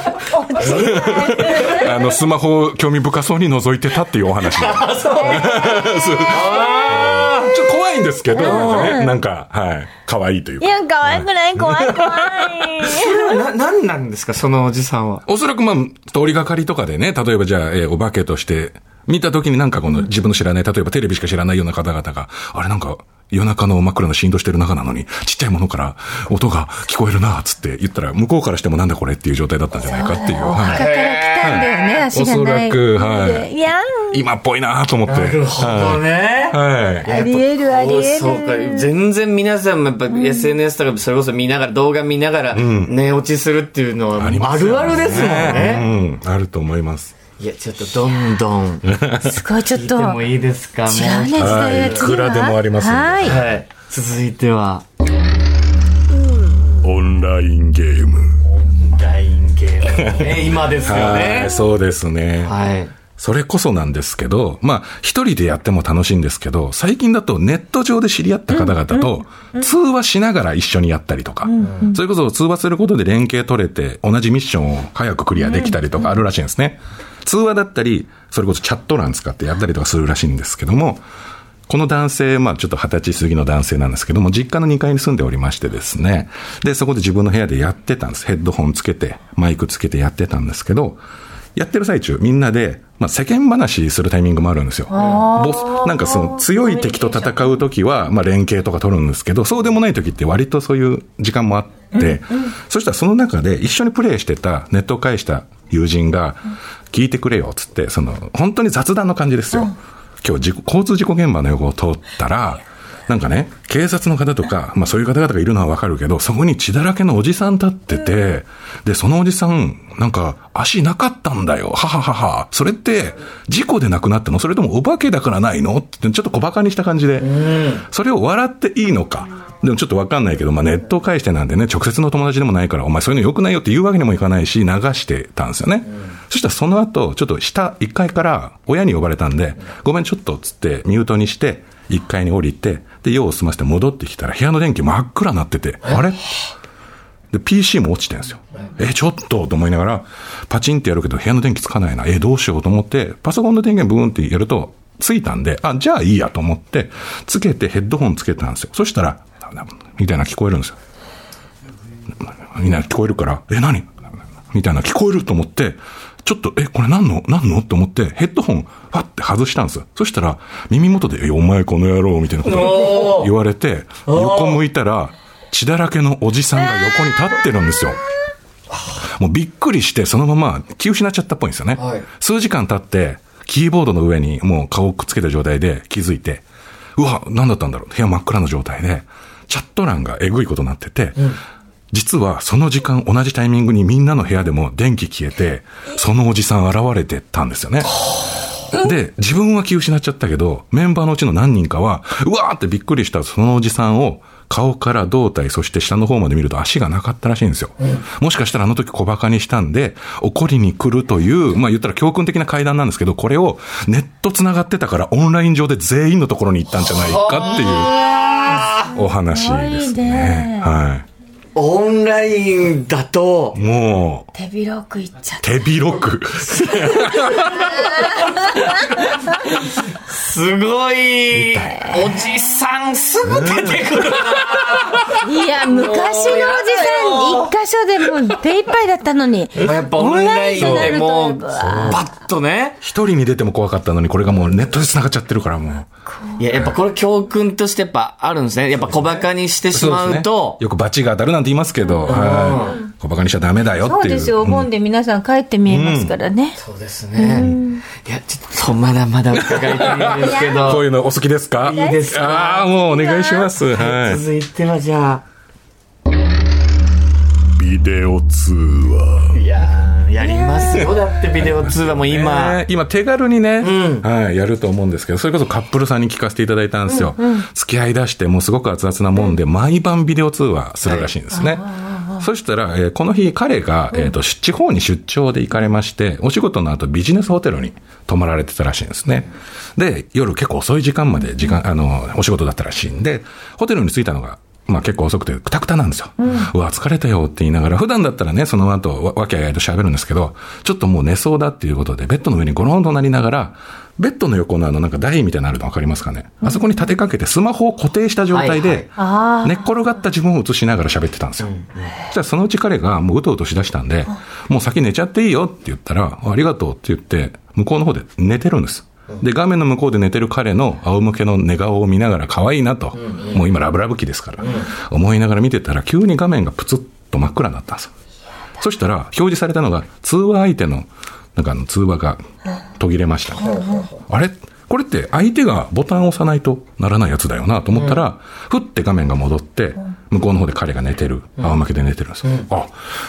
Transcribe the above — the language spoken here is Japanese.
あの、スマホを興味深そうに覗いてたっていうお話。 そうちょっと怖いんですけど、なんかね、なんか、はい、可愛いといういか。や、可愛くない、怖い、怖い。な、なんなんですか、そのおじさんは。おそらくまあ、通りがかりとかでね、例えばじゃあ、えーお化けとして、見た時になんかこの自分の知らない、例えばテレビしか知らないような方々が、あれなんか、夜中の真っ暗な振動してる中なのに、ちっちゃいものから音が聞こえるな、つって言ったら、向こうからしてもなんだこれっていう状態だったんじゃないかっていう。だはかい、ら来たんだよね、足がない。おそらくはいいや今っぽいなと思って。はねい。。はい。ありえる、ありそうえそうかる。全然皆さんもやっぱ SNS とかそれこそ見ながら、動画見ながら寝落ちするっていうのはありあますよるあるですもんね。うん、あると思います。いや、ちょっとどんどんすごい、ちょっでと。もいいですか、も違うね、う。時代は違う。いくらでもありますんではい。はい。続いては、オンラインゲーム。ラインゲーム。ね、今ですよはねい、。そうですね。はい。それこそなんですけど、まあ、一人でやっても楽しいんですけど、最近だとネット上で知り合った方々と、通話しながら一緒にやったりとか、それこそ通話することで連携取れて、同じミッションを早くクリアできたりとかあるらしいんですね。通話だったり、それこそチャット欄使ってやったりとかするらしいんですけども、この男性、まあちょっと二十歳過ぎの男性なんですけども、実家の2階に住んでおりましてですね、で、そこで自分の部屋でやってたんです。ヘッドホンつけて、マイクつけてやってたんですけど、やってる最中、みんなで、まあ世間話するタイミングもあるんですよ。ボス、なんかその強い敵と戦う時は、まあ連携とか取るんですけど、そうでもない時って割とそういう時間もあって、そしたらその中で一緒にプレイしてた、ネットを介した友人が、聞いてくれよ、つって、その、本当に雑談の感じですよ。今日事故交通事故現場の横を通ったら、なんかね、警察の方とか、まあそういう方々がいるのはわかるけど、そこに血だらけのおじさん立ってて、で、そのおじさん、なんか、足なかったんだよ。はははは。それって、事故でなくなったのそれともお化けだからないのって、ちょっと小馬鹿にした感じで、それを笑っていいのか。でもちょっとわかんないけど、まあネットを介してなんでね、直接の友達でもないから、お前そういうの良くないよって言うわけにもいかないし、流してたんですよね。そしたらその後、ちょっと下、1階から親に呼ばれたんで、ごめんちょっとっつってミュートにして、1階に降りて、で、用を済ませて戻ってきたら、部屋の電気真っ暗になってて、あれで、PC も落ちてるんですよ。え、ちょっとと思いながら、パチンってやるけど部屋の電気つかないな。え、どうしようと思って、パソコンの電源ブーンってやると、ついたんで、あ、じゃあいいやと思って、つけてヘッドホンつけたんですよ。そしたら、みたいな聞こえるんですよ。みんな聞こえるから、え、何みたいな聞こえると思って、ちょっと、え、これ何の何のと思って、ヘッドホン、パって外したんですよ。そしたら、耳元で、え、お前この野郎みたいなこと言われて、横向いたら、血だらけのおじさんが横に立ってるんですよ。もうびっくりして、そのまま気失っちゃったっぽいんですよね。はい数時間経って、キーボードの上にもう顔をくっつけた状態で気づいて、うわ、何だったんだろう。部屋真っ暗な状態で、チャット欄がえぐいことになってて、実はその時間同じタイミングにみんなの部屋でも電気消えて、そのおじさん現れてたんですよね。 で、自分は気を失っちゃったけど、メンバーのうちの何人かは、うわーってびっくりしたそのおじさんを、顔から胴体、そして下の方まで見ると足がなかったらしいんですよ。もしかしたらあの時小馬鹿にしたんで、怒りに来るという、まあ言ったら教訓的な会談なんですけど、これをネット繋がってたからオンライン上で全員のところに行ったんじゃないかっていうお話ですね。はオンラインだとい。、もう、手広くいっちゃった。手広く。すごい、おじさんすぐ出てくる。いや、昔のおじさん、一箇所でもう手一杯だったのに。やっぱオンラインオンライでンになるともう、やっバッとね。一人に出ても怖かったのに、これがもうネットで繋がっちゃってるからもう。いや、やっぱこれ教訓としてやっぱあるんですね。やっぱ小馬鹿にしてしまそうですねと、よく罰が当たるなんて言いますけど、はい。小馬鹿にしちゃダメだよっていう。そうですよ、おん盆で皆さん帰って見えますからね。そうですね。いや、ちょっとまだまだ伺いたいんですけこうど、いうのお好きですかいいですかああ、もうお願いします。はい。続いてはじゃビデオ通話。あ、いやーやりますよ。だってビデオ通話も今、ね今手軽にね、はい、やると思うんですけど、それこそカップルさんに聞かせていただいたんですよ。付き合い出して、もうすごく熱々なもんで、毎晩ビデオ通話するらしいんですね。そしたら、えーこの日彼が、えー、と出地方に出張で行かれまして、お仕事の後ビジネスホテルに泊まられてたらしいんですね。で、夜結構遅い時間まで時間、あの、お仕事だったらしいんで、ホテルに着いたのがまあ結構遅くて、くたくたなんですよ。うわ、疲れたよって言いながら、普段だったらね、その後、わわけあいあいと喋るんですけど、ちょっともう寝そうだっていうことで、ベッドの上にゴロンとなりながら、ベッドの横のあのなんか台みたいなのあるのわかりますかね、あそこに立てかけてスマホを固定した状態はいはいで、あ寝っ転がった自分を映しながら喋ってたんですよ。そしたらそのうち彼がもううとうとしだしたんで、もう先寝ちゃっていいよって言ったら、ありがとうって言って、向こうの方で寝てるんです。で、画面の向こうで寝てる彼の仰向けの寝顔を見ながら可愛いなと、もう今ラブラブ期ですから、思いながら見てたら急に画面がプツッと真っ暗になったんですよ。そしたら表示されたのが通話相手のなんかあの通話が途切れました、あれこれって相手がボタンを押さないとならないやつだよなと思ったら、ふって画面が戻って、向こうの方で彼が寝てる。仰向けで寝てるんですよ。あ、